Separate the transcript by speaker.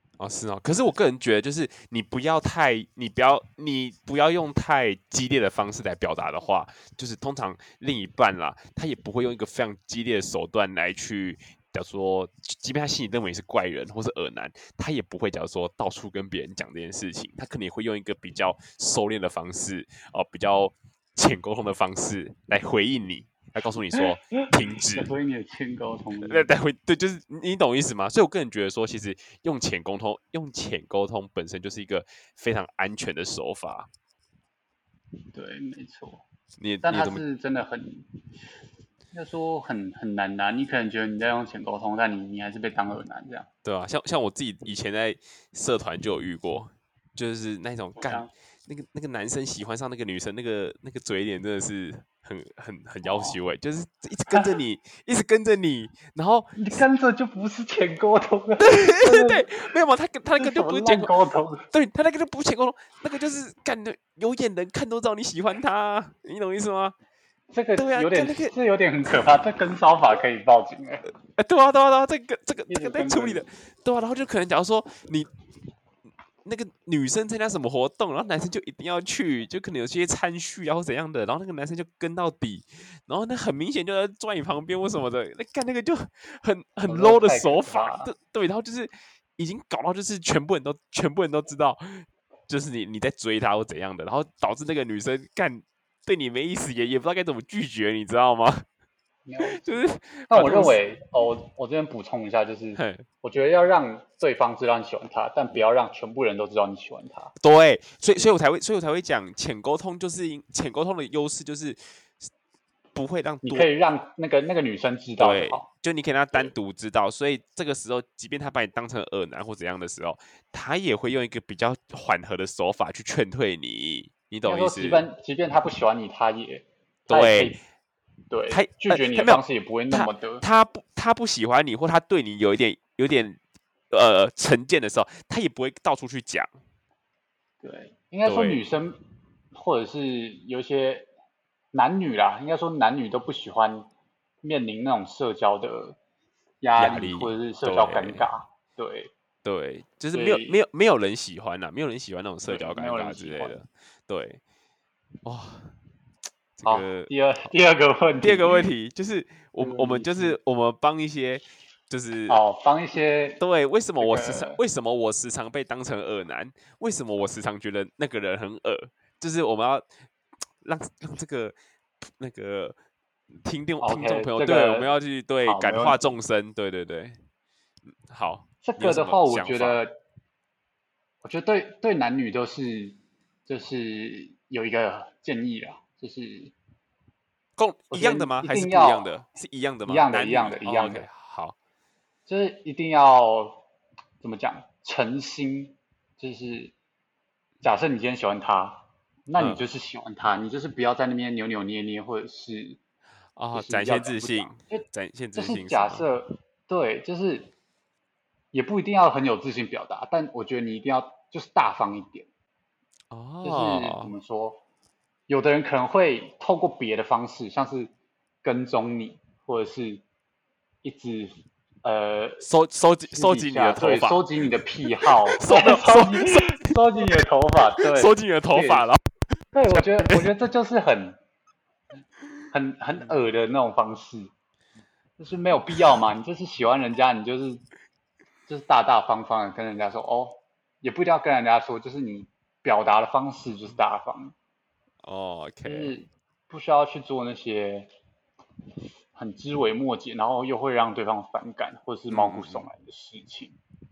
Speaker 1: 哦，是哦。可是我个人觉得，就是你不要太，你不要，你不要用太激烈的方式来表达的话，就是通常另一半啦，他也不会用一个非常激烈的手段来去，假如说，即便他心里认为你是怪人或是恶男，他也不会假如说到处跟别人讲这件事情，他可能也会用一个比较收敛的方式，哦、比较浅沟通的方式来回应你，来告诉你说停止。
Speaker 2: 所以你的浅沟通，
Speaker 1: 那待会嗯 对，就是你你懂我意思吗？所以我个人觉得说，其实用浅沟通，用浅沟通本身就是一个非常安全的手法。
Speaker 2: 对，没错，
Speaker 1: 你
Speaker 2: 但
Speaker 1: 你
Speaker 2: 它
Speaker 1: 怎么
Speaker 2: 是真的很。要说很很难拿，你可能觉得你在用浅沟通，但你你还是被当恶男这样。
Speaker 1: 对啊？像像我自己以前在社团就有遇过，就是那种干
Speaker 2: 像
Speaker 1: 那个那个男生喜欢上那个女生，那个那个嘴脸真的是很很很
Speaker 2: 哦
Speaker 1: 要羞哎，就是一直跟着 你，一直跟着你，然后
Speaker 2: 你跟着就不是浅沟通 了，
Speaker 1: 对，没有嘛，他跟他那
Speaker 2: 这
Speaker 1: 个
Speaker 2: 什
Speaker 1: 就
Speaker 2: 么
Speaker 1: 不是
Speaker 2: 烂
Speaker 1: 简
Speaker 2: 沟通。
Speaker 1: 对他那个就不浅沟通，那个就是干的有眼人看都知道你喜欢他啊，你懂我意思吗？
Speaker 2: 这个
Speaker 1: 对啊
Speaker 2: 有点，
Speaker 1: 跟那个
Speaker 2: 这有点很可怕，这跟骚法可以报警哎、
Speaker 1: 哎、对啊，对啊，对啊，这个这个这
Speaker 2: 一直
Speaker 1: 个在
Speaker 2: 跟
Speaker 1: 处
Speaker 2: 着
Speaker 1: 理
Speaker 2: 你
Speaker 1: 的，对啊，然后就可能假如说你那个女生参加什么活动，然后男生就一定要去，就可能有些参叙啊或怎样的，然后那个男生就跟到底，然后那很明显就在坐在你旁边或什么的，那干那个就很很
Speaker 2: 哦那
Speaker 1: low 的
Speaker 2: 太可
Speaker 1: 手
Speaker 2: 怕
Speaker 1: 法
Speaker 2: 了，
Speaker 1: 对对，然后就是已经搞到就是全部人都全部人都知道，就是你你在追她或怎样的，然后导致那个女生干对你没意思，也也不知道该怎么拒绝，你知道吗？ 就是
Speaker 2: 那
Speaker 1: 把
Speaker 2: 我
Speaker 1: 这种
Speaker 2: 认
Speaker 1: 事
Speaker 2: 为，哦，我我这边补充一下，就是
Speaker 1: 嘿
Speaker 2: 我觉得要让对方知道你喜欢他，但不要让全部人都知道你喜欢他。
Speaker 1: 对，所以所以我才会，所以我才会讲浅沟通，就是因浅沟通的优势就是不会让
Speaker 2: 你
Speaker 1: 多
Speaker 2: 可以让那个那个女生知道
Speaker 1: 对
Speaker 2: 就好。，
Speaker 1: 就你可以让他单
Speaker 2: 对
Speaker 1: 独知道，所以这个时候，即便他把你当成恶男或怎样的时候，他也会用一个比较缓和的手法去劝退你，你
Speaker 2: 应
Speaker 1: 懂
Speaker 2: 该
Speaker 1: 意
Speaker 2: 说，
Speaker 1: 思
Speaker 2: 即？便即便他不喜欢你，他也他也可
Speaker 1: 对
Speaker 2: 以，对，
Speaker 1: 他
Speaker 2: 拒
Speaker 1: 呃
Speaker 2: 绝你
Speaker 1: 他
Speaker 2: 的
Speaker 1: 没有
Speaker 2: 方式也不会那么的。
Speaker 1: 他不他不喜欢你，或他对你有一点有点呃成见的时候，他也不会到处去讲。
Speaker 2: 对，应该说
Speaker 1: 对
Speaker 2: 女生或者是有一些男女啦，应该说男女都不喜欢面临那种社交的
Speaker 1: 压
Speaker 2: 压
Speaker 1: 力
Speaker 2: 力或者是社交尴
Speaker 1: 对
Speaker 2: 尬。对，
Speaker 1: 对，就是
Speaker 2: 所
Speaker 1: 没有
Speaker 2: 以
Speaker 1: 没有没有人喜欢呐、没有人喜欢那种社
Speaker 2: 对
Speaker 1: 交
Speaker 2: 没
Speaker 1: 尴
Speaker 2: 有人
Speaker 1: 尬
Speaker 2: 喜
Speaker 1: 之类
Speaker 2: 欢
Speaker 1: 的。对，哇、这
Speaker 2: 好
Speaker 1: 个，
Speaker 2: 第二第二个问题，
Speaker 1: 第二个问题就是我
Speaker 2: 这
Speaker 1: 们
Speaker 2: 个
Speaker 1: 我
Speaker 2: 问
Speaker 1: 们
Speaker 2: 题
Speaker 1: 就是我们帮一些就是
Speaker 2: 嗯哦，帮一些
Speaker 1: 对，为什么
Speaker 2: 这
Speaker 1: 我时常
Speaker 2: 个
Speaker 1: 为什么我时常被当成恶男？为什么我时常觉得那个人很恶？就是我们要让让这个那个听众听众
Speaker 2: OK，
Speaker 1: 朋友
Speaker 2: 这
Speaker 1: 对，我们
Speaker 2: 个
Speaker 1: 要去对
Speaker 2: 好没
Speaker 1: 感
Speaker 2: 问
Speaker 1: 化
Speaker 2: 题
Speaker 1: 众生，对对对，嗯好，
Speaker 2: 这
Speaker 1: 你有
Speaker 2: 个
Speaker 1: 什
Speaker 2: 的
Speaker 1: 么
Speaker 2: 话，我
Speaker 1: 想
Speaker 2: 觉
Speaker 1: 法
Speaker 2: 得，我觉得对对男女都是，就是有一个建议啊，就是一
Speaker 1: 共
Speaker 2: 我
Speaker 1: 一
Speaker 2: 觉
Speaker 1: 样
Speaker 2: 得
Speaker 1: 的吗？
Speaker 2: 一
Speaker 1: 还是不
Speaker 2: 定
Speaker 1: 一样
Speaker 2: 要
Speaker 1: 的？是一样的吗？
Speaker 2: 样的，
Speaker 1: 男
Speaker 2: 一
Speaker 1: 女
Speaker 2: 样的，一
Speaker 1: 哦
Speaker 2: 样
Speaker 1: ，OK，
Speaker 2: 的，
Speaker 1: 好，
Speaker 2: 就是一定要怎么讲，诚心，就是假设你今天喜欢他，那你
Speaker 1: 嗯
Speaker 2: 就是喜欢他，你就是不要在那边扭扭捏捏，或者是就
Speaker 1: 哦，
Speaker 2: 是
Speaker 1: 展
Speaker 2: 要
Speaker 1: 现
Speaker 2: 讲
Speaker 1: 自
Speaker 2: 不
Speaker 1: 信
Speaker 2: 讲，就
Speaker 1: 展现
Speaker 2: 就
Speaker 1: 自
Speaker 2: 是
Speaker 1: 信是
Speaker 2: 假
Speaker 1: 吗？
Speaker 2: 设，对，就是也不一定要很有自信表达，但我觉得你一定要就是大方一点，就是怎
Speaker 1: 哦，
Speaker 2: 么说，有的人可能会透过别的方式，像是跟踪你，或者是一直呃
Speaker 1: 收收集
Speaker 2: 私
Speaker 1: 收
Speaker 2: 底
Speaker 1: 集你
Speaker 2: 下
Speaker 1: 的头
Speaker 2: 对
Speaker 1: 发，
Speaker 2: 收集你的癖好，
Speaker 1: 收
Speaker 2: 对
Speaker 1: 收
Speaker 2: 收集收集你的头发，对
Speaker 1: 收集你的头
Speaker 2: 对
Speaker 1: 发，然后
Speaker 2: 对，我觉得我觉得这就是很很很恶的那种方式，就是没有必要 嘛。你就是喜欢人家，你就是就是大大方方的跟人家说哦，也不一定要跟人家说，就是你表达的方式就是大方，
Speaker 1: 哦
Speaker 2: 就
Speaker 1: ，OK，
Speaker 2: 是不需要去做那些很枝微末节，然后又会让对方反感或者是毛
Speaker 1: 嗯
Speaker 2: 骨
Speaker 1: 嗯嗯
Speaker 2: 悚然的事情。